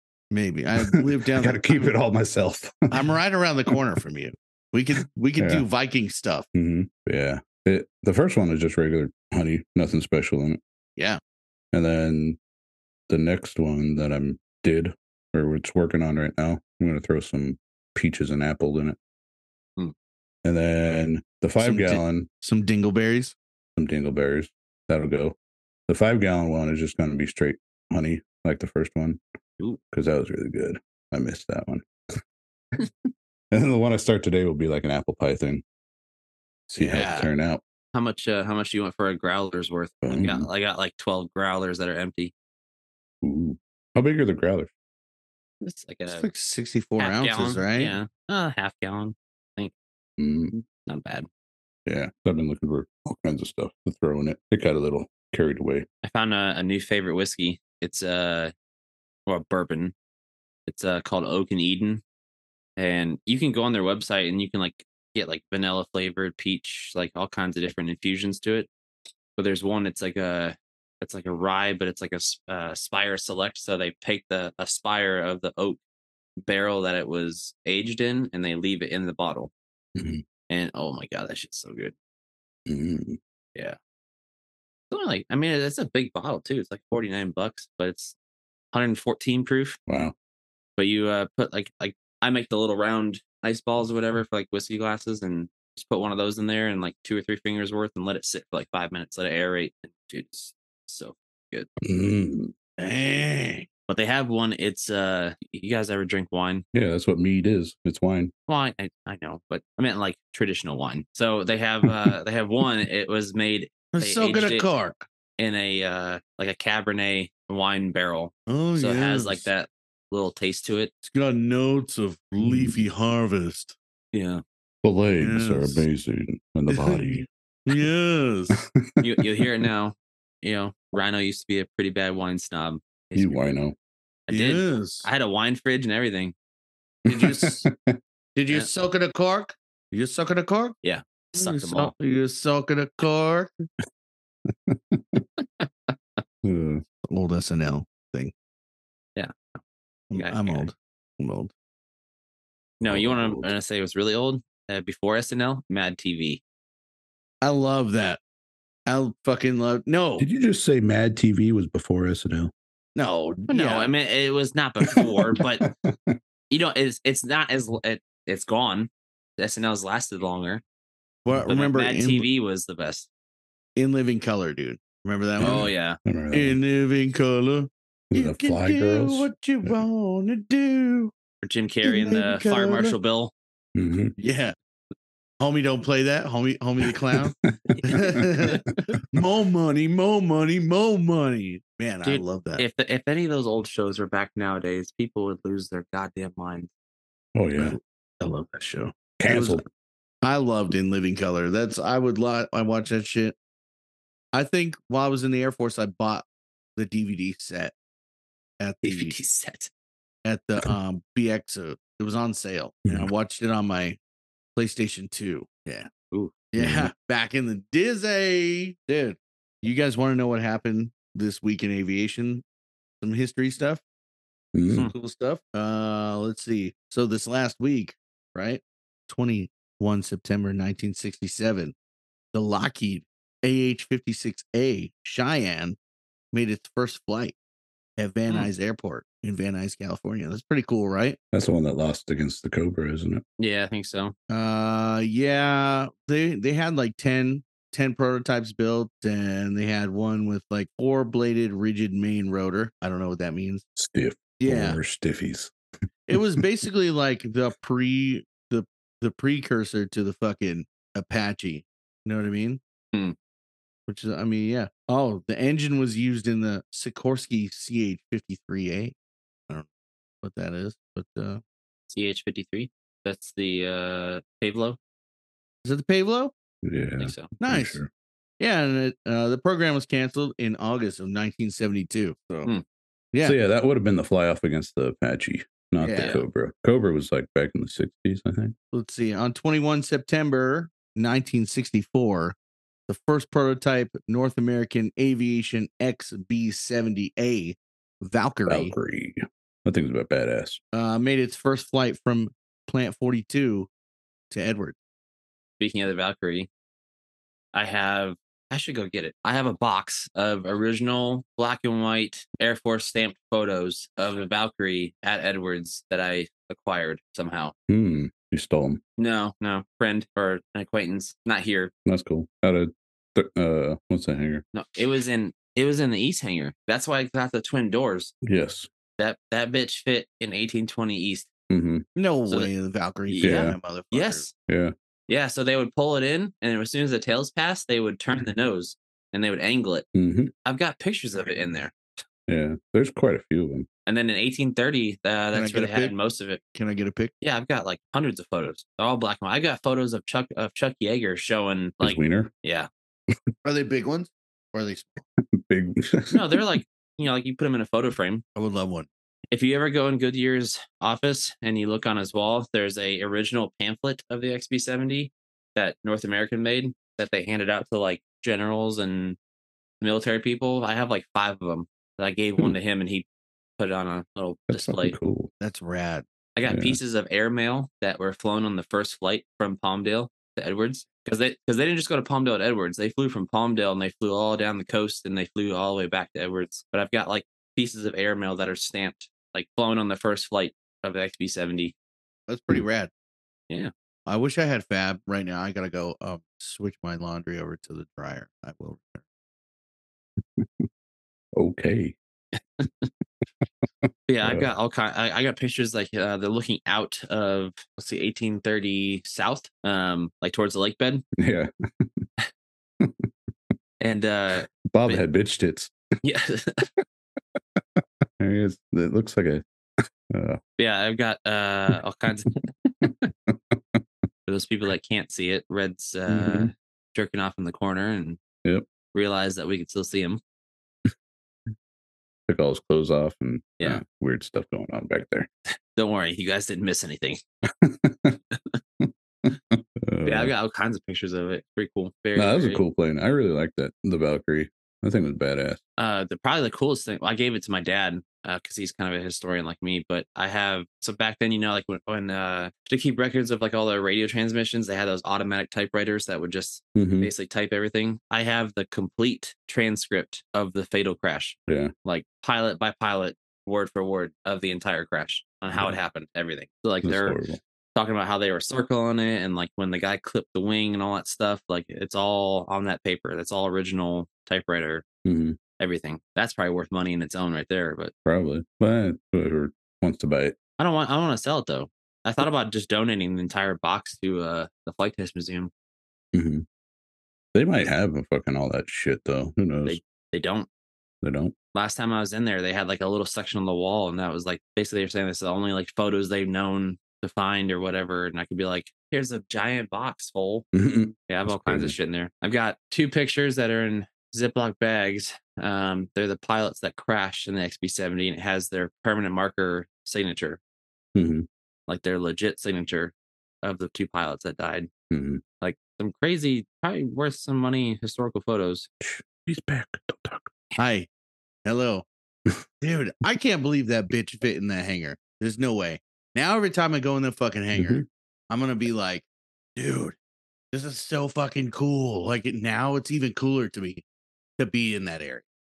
Maybe I live I down. got to the- keep it all myself. I'm right around the corner from you. We could we could Yeah. do Viking stuff. hmm Yeah. It, the first one is just regular honey, nothing special in it. Yeah. And then the next one that I'm did or it's working on right now, I'm gonna throw some peaches and apple in it. Hmm. And then the five Some di- gallon, Some dingleberries. some dingleberries, that'll go. The five gallon one is just gonna be straight honey, like the first one. Ooh. Because that was really good. I missed that one. and then the one I start today will be like an apple pie thing. See how Yeah. it turn out. How much? Uh, how much do you want for a growler's worth? I got, Mm. I got like twelve growlers that are empty. Ooh. How big are the growlers? It's like a It's like 64 half ounces, gallon. right? Yeah, uh, half gallon. Mm, Not bad. Yeah, I've been looking for all kinds of stuff to throw in it. It got a little carried away. I found a, a new favorite whiskey. It's uh, well, bourbon. It's uh called Oak and Eden, and you can go on their website and you can like get like vanilla flavored, peach, like all kinds of different infusions to it. But there's one that's like a it's like a rye, but it's like a s- uh, spire select. So they take the a spire of the oak barrel that it was aged in, and they leave it in the bottle. Mhm. And oh my god, that shit's so good. Mm. It's only like I mean, it's a big bottle too. It's like forty nine bucks, but it's one hundred and fourteen proof. Wow. But you uh, put like like I make the little round ice balls or whatever for like whiskey glasses, and just put one of those in there and like two or three fingers worth, and let it sit for like five minutes, let it aerate. And dude, it's so. Mm. Dang. But they have one. It's uh, you guys ever drink wine? Yeah, that's what mead is. It's wine. Well, I, I, I know, but I meant like traditional wine. So they have uh, they have one. It was made It's They so good aged at it. Cork. in a uh, like a Cabernet wine barrel, Oh, so yeah. it has like that Mm. little taste to it. It's got notes of leafy harvest. Yeah. The legs are Yes. amazing, and the body. Yes. You you hear it now. You know, Rhino used to be a pretty bad wine snob. He's- you wino. I did. Yes. I had a wine fridge and everything. Did you s- Did you Yeah. soak it a cork? You soak it a cork? Sucked you them all. You soak it a cork? Uh, old SNL thing. Yeah. I'm, Yeah, I'm yeah. old. I'm old. No, you want old. to say it was really old? Uh, before SNL, Mad TV. I love that. I fucking love. No, Did you just say Mad TV was before SNL? no, Oh, No, yeah. I mean it was not before, but you know, it's it's not as l- it, it's gone. SNL's lasted longer. Well, But remember Mad in, TV was the best. in Living Color, dude. Remember that one? Oh yeah, I remember that one. In Living Color, the Fly Girls. what you Yeah. want to do. Or Jim Carrey and Maybe the Fire color. Marshal Bill. Mhm. Yeah. Homie, don't play that. Homie, homie the clown. mo money, mo money, mo money. Man, Dude, I love that. If the, if any of those old shows were back nowadays, people would lose their goddamn mind. Oh yeah, I love that show. canceled. I loved In Living Color. That's I would lie. I watch that shit. I think while I was in the Air Force, I bought the DVD set at the DVD set. at the um BXO. It was on sale, and I Yeah. watched it on my PlayStation Two. Yeah, Ooh. yeah. Mhm. Back in the dizzy, dude. You guys want to know what happened this week in aviation? Some history stuff, Mhm. some cool stuff. Uh, let's see. So this last week, right, twenty one September nineteen sixty seven, the Lockheed AH fifty six A Cheyenne made its first flight at Van Hmm. Nuys Airport in Van Nuys, California. That's pretty cool, right? That's the one that lost against the Cobra, isn't it? Yeah, I think so. Uh yeah, they they had like 10 10 prototypes built and they had one with like four bladed rigid main rotor. I don't know what that means. Stiff. Yeah. Or stiffies. it was basically like the pre the the precursor to the fucking Apache. You know what I mean? Hmm. Which is I mean, yeah. Oh, the engine was used in the Sikorsky CH53A. I don't know what that is, but uh CH53. That's the uh Pablo. is it the Pavlo? I Yeah. think so. pretty Nice. sure. Yeah, and it, uh, the program was canceled in August of 1972. So Hmm. Yeah. So yeah, that would have been the fly off against the Apache, not Yeah. the Cobra. Cobra was like back in the sixties, I think. let's see. On 21 September 1964, the first prototype North American Aviation XB70A Valkyrie Valkyrie. That thing's about badass. uh, made its first flight from Plant 42 to Edward. Speaking of the Valkyrie, I have. I should go get it. I have a box of original black and white Air Force stamped photos of the Valkyrie at Edwards that I acquired somehow. Hmm. You stole him. No, no, friend or an acquaintance, not here. That's cool. Out of th- uh, what's that hanger? No, it was in it was in the East Hangar. That's why I got the twin doors. Yes. That that bitch fit in 1820 East. Mm-hmm. No So way the Valkyrie. Yeah. that motherfucker. Yes. Yeah. Yeah, so they would pull it in, and as soon as the tails passed, they would turn the nose and they would angle it. Mm-hmm. I've got pictures of it in there. Yeah. There's quite a few of them. And then in 1830, uh, that's get where a they had pic? most of it. Can I get a pic? Yeah, I've got like hundreds of photos. They're all black and white. I got photos of Chuck of Chuck Yeager showing There's like, Wiener. yeah, Are they big ones? Or are they? small? Big. no, they're like you know, like you put them in a photo frame. I would love one. If you ever go in Goodyear's office and you look on his wall, there's a original pamphlet of the XB70 that North American made that they handed out to like generals and military people. I have like five of them. I gave one to him and he put it on a little That's display. fucking cool. That's rad. I got Yeah. pieces of airmail that were flown on the first flight from Palmdale to Edwards because they because they didn't just go to Palmdale to Edwards. They flew from Palmdale and they flew all down the coast and they flew all the way back to Edwards. But I've got like pieces of airmail that are stamped like flown on the first flight of the XB seventy. That's pretty Hmm. rad. Yeah. I wish I had Fab right now. I gotta go um switch my laundry over to the dryer. I will. Okay. Yeah, I've Yeah. got all kind. I, I got pictures like uh, they're looking out of let's see, eighteen thirty south, um, like towards the lake bed, Yeah. and uh, Bob Wait. had bitch tits. yeah, There he is. It looks like a. Uh, Yeah, I've got uh all kinds of for those people that can't see it, Red's uh Mhm. jerking off in the corner and Yep. realized that we could still see him. took all his clothes off and Yeah. uh, weird stuff going on back there. Don't worry, you guys didn't miss anything. yeah, Uh, I've got all kinds of pictures of it. Pretty cool. Very, no, that was a very- cool plane. I really liked that. The Valkyrie. That thing was badass. uh the probably the coolest thing well, i gave it to my dad because he's kind of a historian like me but i have so back then you know like when, when uh to keep records of like all the radio transmissions they had those automatic typewriters that would just Mhm. basically type everything i have the complete transcript of the fatal crash Yeah. like pilot by pilot word for word of the entire crash on how it Yeah. happened everything so like That's they're horrible. talking about how they were circling it and like when the guy clipped the wing and all that stuff like it's all on that paper that's all original typewriter Mhm. everything. That's probably worth money in its own right there. But probably. But whoever wants to buy it. I don't want I don't want to sell it though. I thought about just donating the entire box to uh the flight test museum. hmm They might have a fucking all that shit though. Who knows? They, They don't. they don't. Last time I was in there, they had like a little section on the wall, and that was like basically they're saying this is the only like photos they've known to find or whatever. And I could be like, here's a giant box full. Yeah, I have That's all kinds of crazy. shit in there. I've got two pictures that are in Ziploc bags. Um, they're the pilots that crashed in the XB70, and it has their permanent marker signature, hmm like their legit signature of the two pilots that died. hmm Like some crazy, probably worth some money historical photos. He's back. Don't talk. Hi. Hello. Dude, I can't believe that bitch fit in that hangar. There's no way. Now every time I go in the fucking hangar, Mhm. I'm gonna be like, dude, this is so fucking cool. Like it- now it's even cooler to me to be in that area.